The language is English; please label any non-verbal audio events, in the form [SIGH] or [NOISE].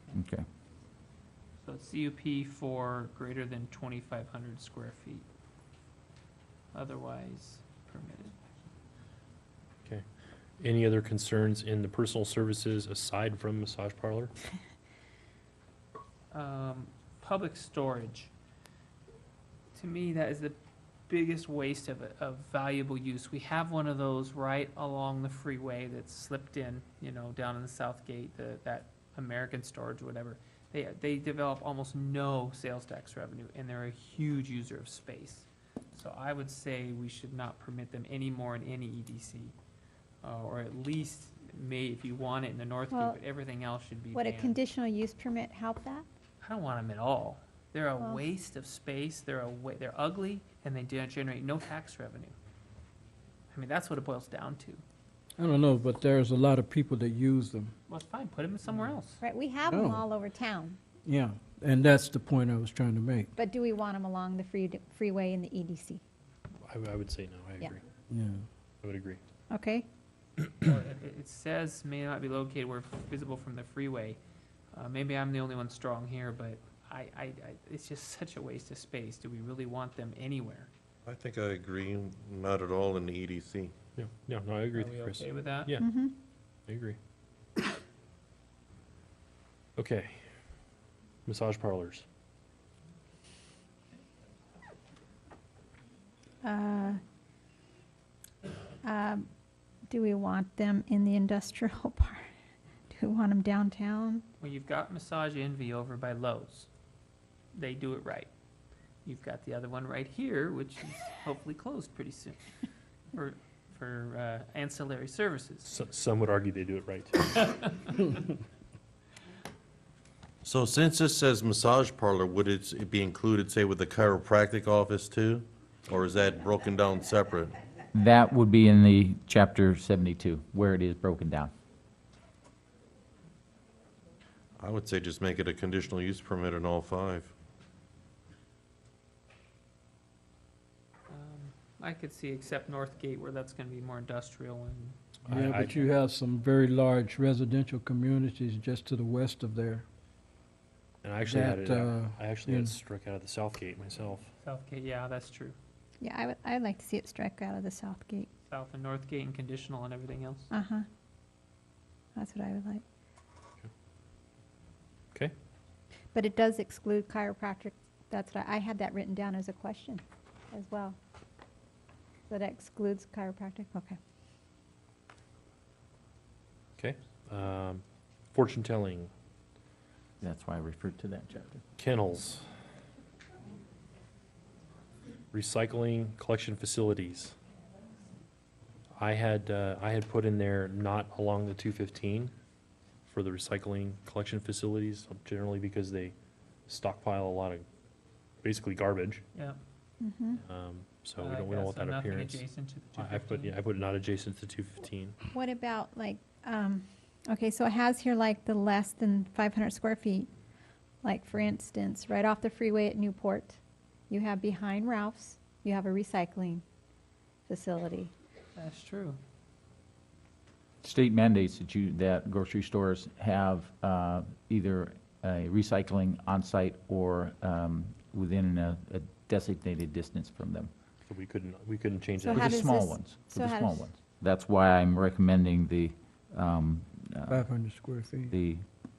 Okay. So it's CUP for greater than 2,500 square feet. Otherwise permitted. Okay. Any other concerns in the personal services aside from massage parlor? Um, Public storage. To me, that is the biggest waste of, of valuable use. We have one of those right along the freeway that's slipped in, you know, down in the South Gate, the, that American Storage, or whatever. They, they develop almost no sales tax revenue, and they're a huge user of space. So I would say we should not permit them any more in any EDC, uh, or at least may, if you want it in the North Gate, Well, but everything else should be Would a banned. conditional use permit help that? I don't want them at all. They're a Well- waste of space. They're a wa- they're ugly, and they don't generate no tax revenue. I mean, that's what it boils down to. I don't know, but there's a lot of people that use them. Well, it's fine. Put them somewhere else. Right, we have them No. all over town, Yeah, and that's the point I was trying to make. but do we want them along the free- freeway in the E EDC? I, w- I would say no, I Yeah. agree. Yeah. I would agree. Okay? Or it, it- it says may not be located where visible from the freeway. Uh, maybe I'm the only one strong here, but I, I, I, it's just such a waste of space. Do we really want them anywhere? I think I agree, not at all in the E EDC. No, no, no, I agree Are with we you, Chris. okay with that? Yeah. Mhm. I agree. Okay. Massage parlors. Uh, um, Do we want them in the industrial [LAUGHS] park? Do we want them downtown? Well, you've got Massage Envy over by Lowe's. They do it right. You've got the other one right here, which [LAUGHS] is hopefully closed pretty soon for, for uh, ancillary services. So, some would argue they do it right. So since this says massage parlor, would it s- be included, say, with the chiropractic office too? Or is that broken down separate? That would be in the chapter 72, where it is broken down. I would say just make it a conditional use permit in all five. Um, I could see except North Gate where that's going to be more industrial and I- Yeah, I- but you have some very large residential communities just to the west of there. And I actually had it, That, uh, uh, I actually had it yeah. struck out of the south gate myself. Southgate, yeah, that's true. Yeah, I would, I'd like to see it strike out of the south gate. South and North Gate and conditional and everything else. Uh-huh. That's what I would like. Okay. But it does exclude chiropractic, that's what I, I had that written down as a question as well. So that excludes chiropractic, okay. Um, fortune telling, That's why I referred to that chapter. kennels, recycling collection facilities. I had, uh, I had put in there not along the two fifteen for the recycling collection facilities, generally because they stockpile a lot of basically garbage. Yeah. Mhm. Um, so Uh, I we like don't, we don't want Oh, so that nothing appearance. adjacent to the I I put, 215. yeah, I put not adjacent to two fifteen. What about like, um, okay, so it has here like the less than five hundred square feet. Like for instance, right off the freeway at Newport, you have behind Ralph's, you have a recycling facility. That's true. State mandates that you, that grocery stores have uh, either a recycling on-site or um, within a a designated distance from them. So we couldn't, we couldn't change So For that. how the does small this- ones, for so the how small does- ones. That's why I'm recommending the, um, uh, Five hundred square feet. the,